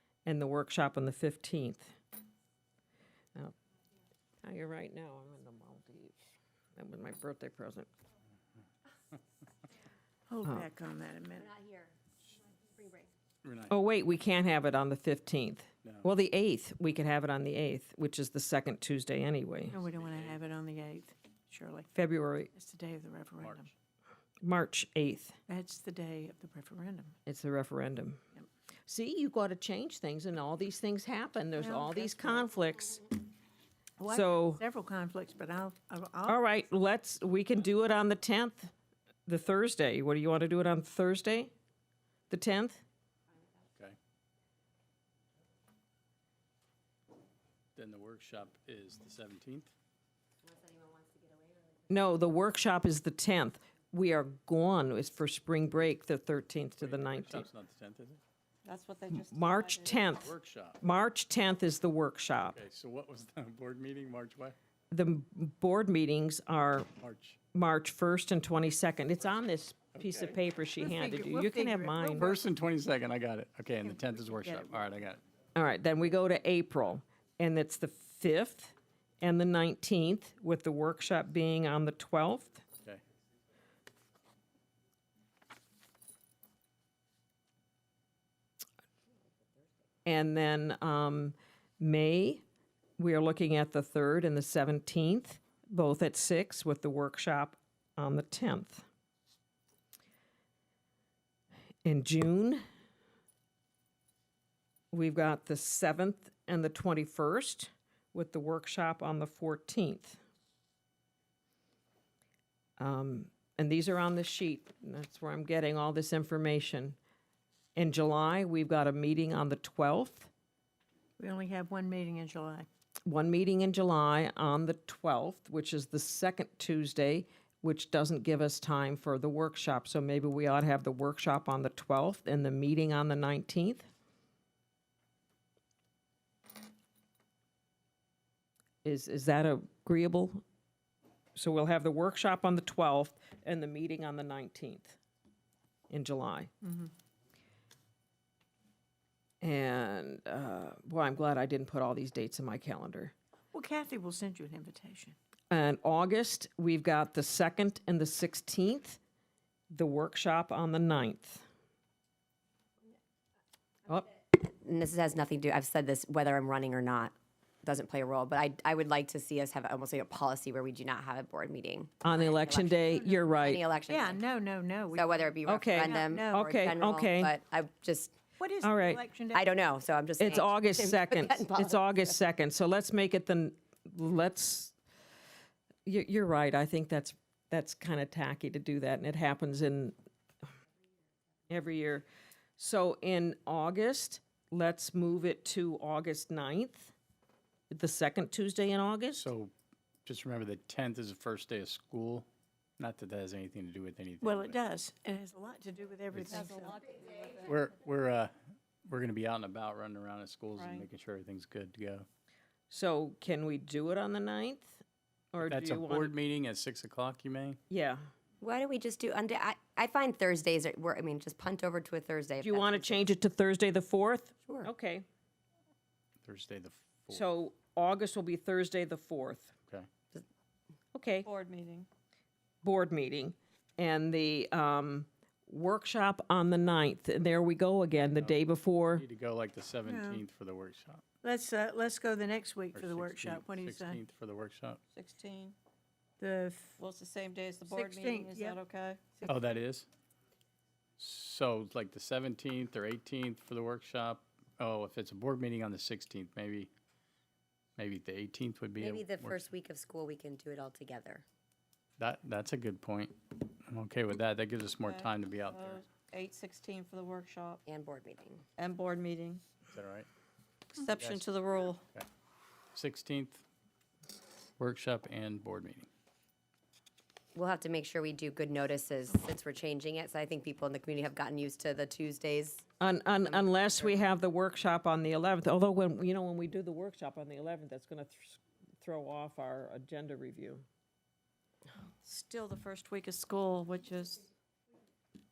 and the workshop on the 15th. Now, now you're right now, I'm in the Maldives. That was my birthday present. Hold back on that a minute. Not here. Free break. We're not- Oh, wait, we can't have it on the 15th. No. Well, the 8th, we could have it on the 8th, which is the second Tuesday anyway. No, we don't want to have it on the 8th, surely. February, It's the day of the referendum. March 8th, That's the day of the referendum. it's the referendum. See, you got to change things, and all these things happen. There's Well, all these that's right. conflicts. Well, I've So- had Several conflicts, but I'll, I'll- I'll, All right, let's, we can do it on the 10th, the Thursday. What, do you want to do it on Thursday? The 10th? Okay. Then the workshop is the 17th? No, the workshop is the 10th. We are gone, it's for spring break, the 13th to the 19th. Workshop's not the 10th, is it? That's what they just. March 10th, Workshop. March 10th is the workshop. Okay, so what was the board meeting, March what? The m- board meetings are March. March 1st and 22nd. It's on this piece of Okay. paper she We'll handed figure- you. we'll You can have figure it. We'll mine. First and 22nd, I got it. Okay, and the 10th is workshop. All right, I got it. All right, then we go to April, and it's the 5th and the 19th, with the workshop being on the 12th. Okay. And then um, May, we are looking at the 3rd and the 17th, both at 6, with the workshop on the 10th. In June, we've got the 7th and the 21st, with the workshop on the 14th. Um, And these are on the sheet, and that's where I'm getting all this information. In July, we've got a meeting on the 12th, we only have one meeting in July. one meeting in July on the 12th, which is the second Tuesday, which doesn't give us time for the workshop. So maybe we ought to have the workshop on the 12th and the meeting on the 19th. Is, is that agreeable? So we'll have the workshop on the 12th and the meeting on the 19th in July. And, uh, boy, I'm glad I didn't put all these dates in my calendar. Well, Kathy will send you an invitation. And August, we've got the 2nd and the 16th, the workshop on the 9th. Oh, And this has nothing to do, I've said this, whether I'm running or not, doesn't play a role, but I, I would like to see us have almost like a policy where we do not have a board meeting. on the election day, you're Any right. election. Yeah, day. no, no, no. we- So whether it be Okay. referendum No, no. or Okay, general, okay. but I just, What is the all right. election day? I don't know, so I'm just. It's saying. August Put 2nd. that in It's August 2nd. So let's make it the, n- let's, you- you're right. I think that's, that's kind of tacky to do that, and it happens in every year. So in August, let's move it to August 9th, the second Tuesday in August. So just remember the 10th is the first day of school. Not that that has anything to do with anything. Well, it but does. It has a lot to do with everything. so- We're, we're, uh, we're going to be out and about, running around at schools and making sure everything's good to go. So can we do it on the 9th? Or do That's a you want, board meeting at 6 o'clock, you may? yeah. Why don't we just do, und- I, I find Thursdays, are- we're, I mean, just punt over to a Thursday. if Do you that's want to change it to Thursday, the 4th? Sure. Okay. Thursday, the 4th. So August will be Thursday, the 4th. Okay. Okay, Board meeting. board meeting. And the um, workshop on the 9th. And there we go again, the day before. Need to go like the 17th for the workshop. Let's, uh, let's go the next week for the 16th workshop. What do you say? 16th for the workshop. 16. The, f- Well, it's the same day as the board meeting. 16, Is yep. that okay? Oh, that is? So like the 17th or 18th for the workshop? Oh, if it's a board meeting on the 16th, maybe, maybe the 18th would be. a Maybe the work- first week of school, we can do it all together. That, that's a good point. I'm okay with that. That gives us more time to be out there. Uh, 8:16 for the workshop and board meeting. and board meeting. Is that all right? Exception to the rule. 16th, workshop and board meeting. We'll have to make sure we do good notices since we're changing it. So I think people in the community have gotten used to the Tuesdays. Un- un- Unless we have the workshop on the 11th. Although when, you know, when we do the workshop on the 11th, that's going to throw off our agenda review. Still the first week of school, which is